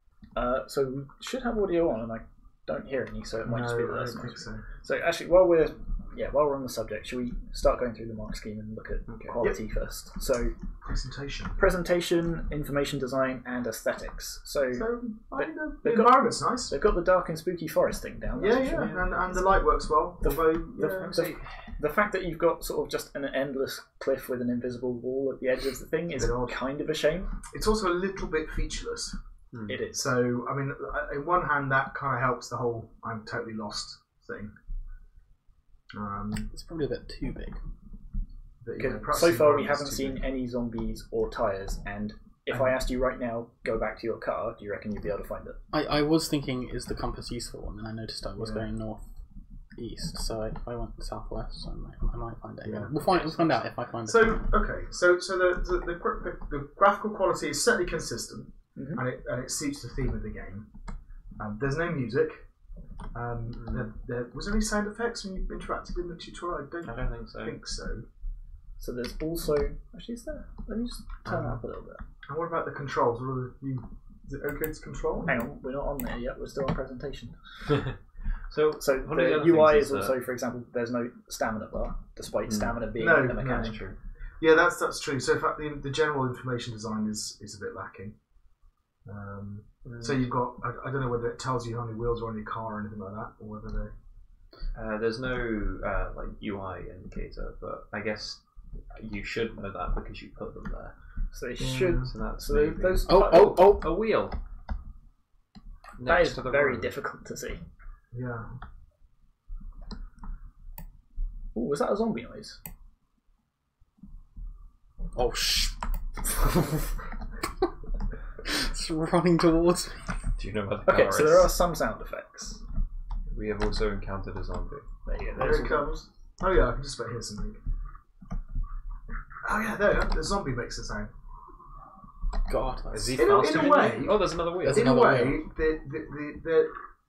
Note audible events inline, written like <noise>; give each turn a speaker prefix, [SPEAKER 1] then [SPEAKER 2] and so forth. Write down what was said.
[SPEAKER 1] Uh, so we should have audio on, and I don't hear any, so it might just be
[SPEAKER 2] No,
[SPEAKER 1] that
[SPEAKER 2] I
[SPEAKER 1] that's
[SPEAKER 2] don't
[SPEAKER 1] not-
[SPEAKER 2] think so.
[SPEAKER 1] So actually, while we're yeah, while we're on the subject, should we start going through the mark scheme and look at
[SPEAKER 3] Okay.
[SPEAKER 1] quality first? So
[SPEAKER 2] Presentation.
[SPEAKER 1] presentation, information design, and aesthetics. So
[SPEAKER 2] So I the, the
[SPEAKER 1] they've got-
[SPEAKER 2] nice.
[SPEAKER 1] they've got the dark and spooky forest thing down.
[SPEAKER 2] Yeah, yeah,
[SPEAKER 1] sure.
[SPEAKER 2] and, and the light works well.
[SPEAKER 1] The-
[SPEAKER 2] although,
[SPEAKER 1] The,
[SPEAKER 2] yeah,
[SPEAKER 1] the, the fact that you've got sort of just an endless cliff with an invisible wall at the edge of the thing is
[SPEAKER 2] Bit odd.
[SPEAKER 1] kind of a shame.
[SPEAKER 2] it's also a little bit featureless.
[SPEAKER 1] It is.
[SPEAKER 2] So, I mean, uh, in one hand, that kind of helps the whole "I'm totally lost" thing. Um,
[SPEAKER 4] It's probably a bit too big.
[SPEAKER 2] But, yeah,
[SPEAKER 1] Because
[SPEAKER 2] perhaps
[SPEAKER 1] so far we haven't
[SPEAKER 2] too
[SPEAKER 1] seen any zombies or tires, and if I asked you right now, go back to your car, do you reckon you'd be able to find it?
[SPEAKER 4] I, I was thinking, is the compass useful? And then I noticed I was
[SPEAKER 2] Yeah.
[SPEAKER 4] going north east, so if I went southwest, I might, I might find it again.
[SPEAKER 2] Yeah.
[SPEAKER 4] We'll find we'll find out if I find it.
[SPEAKER 2] So okay, so so the the, the, gra- the, the graphical quality is certainly consistent,
[SPEAKER 1] Mhm.
[SPEAKER 2] and it and it suits the theme of the game. Um, there's no music. Um, there, there, was there any sound effects when you interacted in the tutorial? I don't,
[SPEAKER 3] I don't think so.
[SPEAKER 2] think so.
[SPEAKER 1] So there's also actually is there? Let me just turn it up a little bit.
[SPEAKER 2] And what about the controls? What are the, you, is it okay to control?
[SPEAKER 1] Hang on, we're not on there yet. We're still on presentation. <laughs>
[SPEAKER 3] so,
[SPEAKER 1] So
[SPEAKER 3] one of
[SPEAKER 1] the UI
[SPEAKER 3] things
[SPEAKER 1] is
[SPEAKER 3] that-
[SPEAKER 1] also, for example, there's no stamina bar, despite
[SPEAKER 3] Hmm.
[SPEAKER 1] stamina being
[SPEAKER 2] No,
[SPEAKER 1] a
[SPEAKER 2] no.
[SPEAKER 1] mechanic.
[SPEAKER 3] That's true.
[SPEAKER 2] Yeah, that's that's true. So in fact, the, the general information design is is a bit lacking. Um, So you've got I, I don't know whether it tells you how many wheels are on your car or anything like that, or whether they
[SPEAKER 3] Uh, there's no uh, like UI indicator, but I guess you should know that because you put them there.
[SPEAKER 1] So they
[SPEAKER 2] Yeah.
[SPEAKER 1] should.
[SPEAKER 3] So that's
[SPEAKER 1] So
[SPEAKER 3] maybe-
[SPEAKER 1] those.
[SPEAKER 4] oh oh oh!
[SPEAKER 3] a wheel.
[SPEAKER 1] that
[SPEAKER 3] Next
[SPEAKER 1] is
[SPEAKER 3] to the
[SPEAKER 1] very
[SPEAKER 3] road.
[SPEAKER 1] difficult to see.
[SPEAKER 2] yeah.
[SPEAKER 1] Oh, was that a zombie noise?
[SPEAKER 4] Oh shh! <laughs> it's running towards me.
[SPEAKER 3] Do you know where the
[SPEAKER 1] Okay, so there are some sound effects.
[SPEAKER 3] We have also encountered a zombie.
[SPEAKER 1] There you go.
[SPEAKER 2] There
[SPEAKER 1] There's
[SPEAKER 2] it comes. Oh yeah, I can just about hear something. Oh yeah, there. The zombie makes a sound.
[SPEAKER 4] God,
[SPEAKER 3] Is he
[SPEAKER 2] In a- in
[SPEAKER 3] faster
[SPEAKER 2] a
[SPEAKER 3] than
[SPEAKER 2] way-
[SPEAKER 3] you? Oh, there's another wheel.
[SPEAKER 4] There's
[SPEAKER 2] in a
[SPEAKER 4] another
[SPEAKER 2] way,
[SPEAKER 4] wheel.
[SPEAKER 2] the, the, the, the,